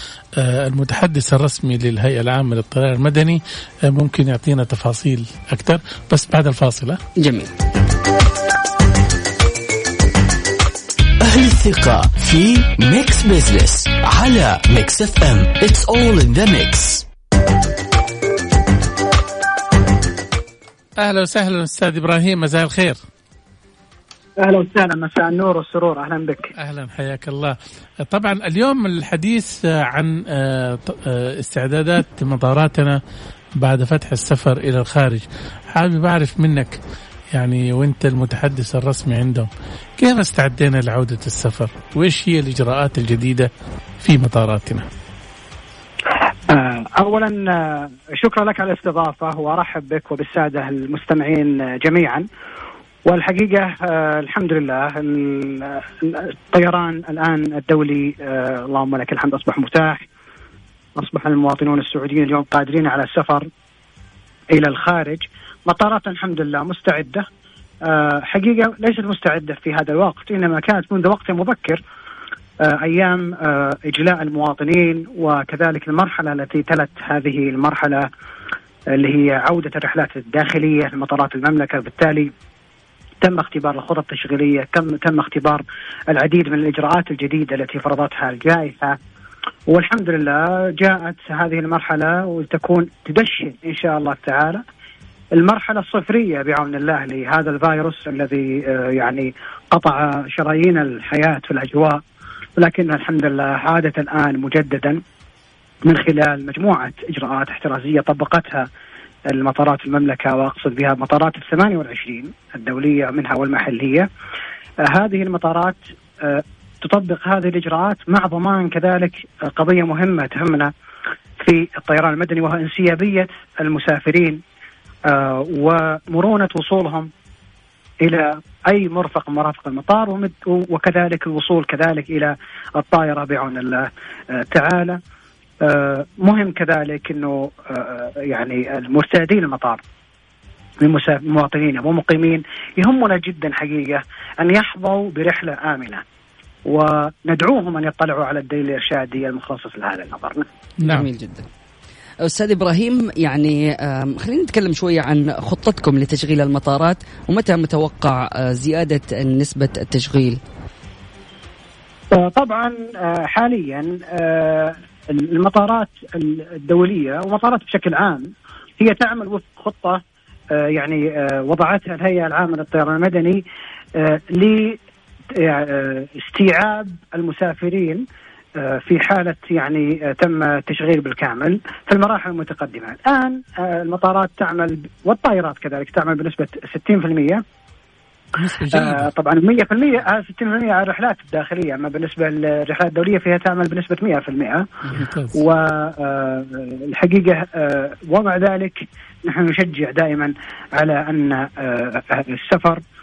آه، المتحدث الرسمي للهيئة العامة للطيران المدني آه، ممكن يعطينا تفاصيل أكثر. بس بعد الفاصلة جميل. الثقة في ميكس بزنس على ميكس اف ام it's all in the mix. أهلا وسهلا أستاذ إبراهيم مساء الخير. أهلا وسهلا مساء النور والسرور أهلا بك. أهلا حياك الله. طبعا اليوم الحديث عن آه، آه، استعدادات مطاراتنا بعد فتح السفر إلى الخارج. حابب أعرف منك يعني وانت المتحدث الرسمي عندهم كيف استعدينا لعودة السفر؟ وإيش هي الإجراءات الجديدة في مطاراتنا؟ آه، اولا شكرا لك على الاستضافة وأرحب بك وبالسادة المستمعين جميعا. والحقيقة آه الحمد لله الطيران الآن الدولي آه اللهم لك الحمد أصبح متاح. أصبح المواطنون السعوديين اليوم قادرين على السفر إلى الخارج. مطارات الحمد لله مستعدة. آه حقيقة ليست مستعدة في هذا الوقت إنما كانت منذ وقت مبكر آه أيام آه إجلاء المواطنين وكذلك المرحلة التي تلت هذه المرحلة اللي هي عودة الرحلات الداخلية لمطارات المملكة. بالتالي تم اختبار الخطط التشغيلية، تم تم اختبار العديد من الإجراءات الجديدة التي فرضتها الجائحة. والحمد لله جاءت هذه المرحلة وتكون تدشن إن شاء الله تعالى. المرحلة الصفرية بعون الله لهذا الفيروس الذي آه، يعني قطع شرايين الحياة في الأجواء ولكن الحمد لله عادت الآن مجددا من خلال مجموعة إجراءات احترازية طبقتها المطارات المملكة وأقصد بها مطارات ال 28 الدولية منها والمحلية. آه، هذه المطارات آه، تطبق هذه الإجراءات مع ضمان كذلك قضية مهمة تهمنا في الطيران المدني وهو انسيابية المسافرين آه، ومرونة وصولهم إلى أي مرفق من مرافق المطار وكذلك الوصول كذلك إلى الطائرة بعون الله تعالى مهم كذلك إنه يعني المرتادين المطار من مواطنين ومقيمين يهمنا جدا حقيقة أن يحظوا برحلة آمنة وندعوهم أن يطلعوا على الدليل الإرشادي المخصص لهذا الامر. نعم. جميل جدا. أستاذ إبراهيم يعني خلينا نتكلم شوية عن خطتكم لتشغيل المطارات ومتى متوقع آه، زيادة نسبة التشغيل؟ آه، طبعا آه، حاليا المطارات الدولية ومطارات بشكل عام هي تعمل وفق خطة يعني وضعتها الهيئة العامة للطيران المدني لاستيعاب المسافرين آه، في حالة يعني آه، تم تشغيل بالكامل في المراحل المتقدمة. الآن آه، المطارات تعمل والطائرات كذلك تعمل بنسبة 60% آه طبعا 100% 60% على الرحلات الداخلية أما بالنسبة للرحلات الدولية فيها تعمل بنسبة 100% والحقيقة آه ومع ذلك نحن نشجع دائما على أن آه السفر